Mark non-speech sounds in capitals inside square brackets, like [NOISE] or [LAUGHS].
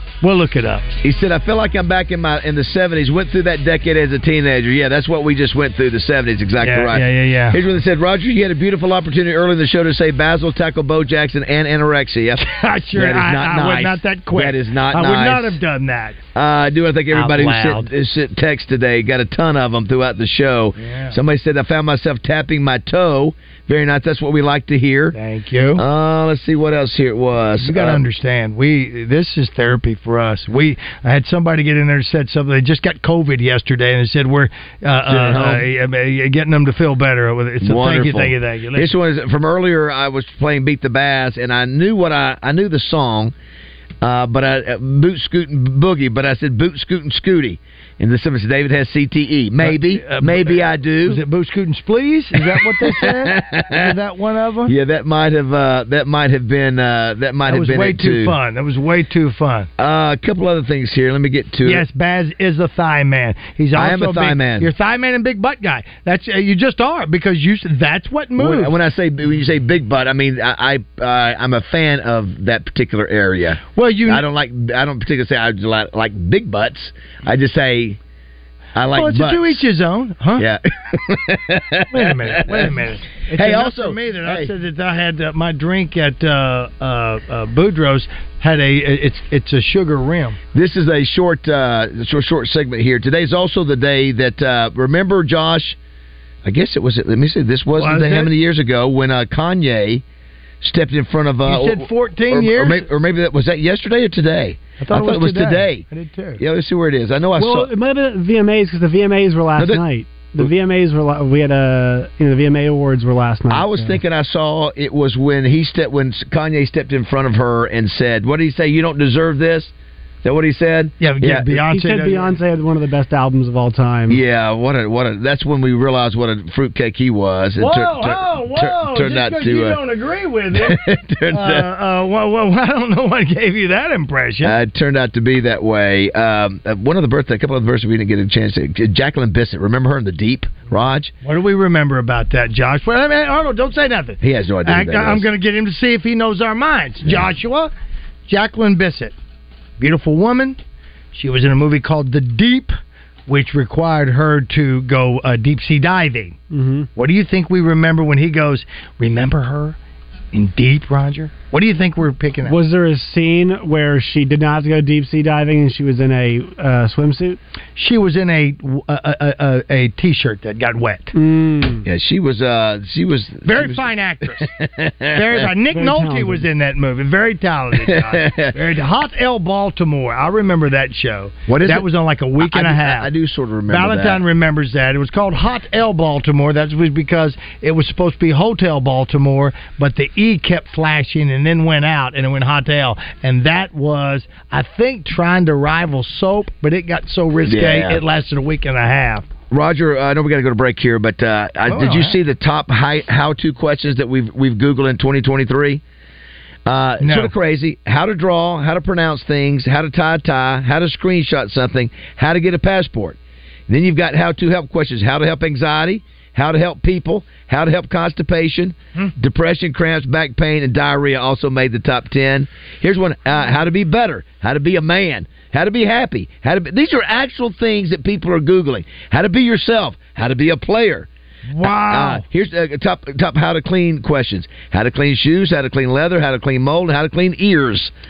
We'll look it up. He said, "I feel like I'm back in my in the '70s. Went through that decade as a teenager. Yeah, that's what we just went through. The '70s, exactly Yeah, right. yeah, yeah, yeah. Here's what they said, Roger. You had a beautiful opportunity early in the show to say Basil tackle Bo Jackson and anorexia. [LAUGHS] I sure. That is I, not I nice. would not that quick. That is not I nice. would not have done that. Uh, I do want to thank everybody Out who loud. sent, who sent text today. Got a ton of them throughout the show. Somebody said, I found myself tapping my toe. Very nice. That's what we like to hear. Thank you. Uh, let's see what else here it was. You got to Um, understand, we this is therapy for us. We I had somebody get in there and said something. They just got COVID yesterday, and they said we're uh, uh, Getting uh, getting them to feel better. with it. So thank you, Wonderful. thank you, thank you. This one is from earlier. I was playing "Beat the Bass" and I knew what I I knew the song, uh, but I uh, boot scootin' boogie. But I said boot scootin' scooty, and this one said David has CTE. Maybe, Uh, maybe I do. Is it boot scootin' please? Is that what they [LAUGHS] said? Is that one of them? Yeah, that might have uh, that might have been uh, that might that have was been way it, too too fun. That was way too fun. Uh, a couple other things here. Let me get to yes, it. Baz is a thigh man. He's also I am a thigh big- man. You're a thigh man and big butt guy. That's uh, you just are because you that's what moves. When, when I say when you say big butt, I mean I, I uh, I'm a fan of that particular area. Well, you I don't like I don't particularly say I like, like big butts. I just say I like well, Oh, it's butts. a to each his own, huh? Yeah. [LAUGHS] wait a minute. Wait a minute. It's hey, enough also for me that I hey. said that I had uh, my drink at uh, uh, uh, Boudreaux's had a it's it's a sugar rim. This is a short, uh, short, short segment here. Today's also the day that uh, remember Josh. I guess it was. Let me see. This was, Was the day how it? many years ago when uh, Kanye stepped in front of. Uh, You said 14 or, years? or maybe, or maybe that was that yesterday or today. I thought it was today. today. I did too. Yeah, let's see where it is. I know I well, saw. it might have been VMAs because the VMAs were last No, that- night. The VMAs were la- we had a you know the VMA awards were last night. I was thinking I saw it was when he stepped when Kanye stepped in front of her and said, "What did he say? You don't deserve this." Is that what he said? He said Beyonce had one of the best albums of all time. Yeah, what a what a. That's when we realized what a fruitcake he was. It Whoa, tur- tur- oh, tur- whoa! turned just out 'cause to, you uh, don't agree [LAUGHS] with it. turned uh, out- uh, well, well, [LAUGHS] I don't know what gave you that impression. Uh, it turned out to be that way. Um, uh, one of the birthday, a couple of the birthdays we didn't get a chance to. uh, Jacqueline Bissett, remember her in The Deep, Raj? what do we remember about that, Josh? Well, I mean, Arnold, don't say nothing. He has no idea. I, who that I'm is. going to get him to see if he knows our minds. Joshua, Jacqueline Bissett, beautiful woman. She was in a movie called The Deep, which required her to go uh, deep sea diving. Mm-hmm. What do you think we remember when he goes, Remember her in Deep, Roger? What do you think we're picking up? Was there a scene where she did not have to go deep sea diving and she was in a uh, swimsuit? She was in a a, a, a, a t-shirt that got wet. Mm. Yeah, she was. Uh, she was Very [LAUGHS] fine actress. Very fine. Nick Very Nolte talented. was in that movie. [LAUGHS] Very talented. guy. Very Hot L Baltimore. I remember that show. What is that it? was on like a week I- and I a do- half. I do sort of remember Valentine remembers that. It was called Hot L Baltimore. That was because it was supposed to be Hotel Baltimore, but the E kept flashing and then went out and it went Hot L. And that was, I think, trying to rival soap, but it got so risque Yeah. it lasted a week and a half. Roger, uh, I know we got to go to break here, but uh, I, Oh, did you all right. see the top hi- how-to questions that we've we've Googled in 2023? Uh, No. Sort of crazy. How to draw, how to pronounce things, how to tie a tie, how to screenshot something, how to get a passport. Then you've got how-to help questions: how to help anxiety, how to help people, how to help constipation, depression, cramps, back pain, and diarrhea also made the top 10. Here's one uh, how to be better, how to be a man, how to be happy. How to be, these are actual things that people are Googling. How to be yourself, how to be a player. Wow. Uh, here's uh, top top how to clean questions: how to clean shoes, how to clean leather, how to clean mold, and how to clean ears.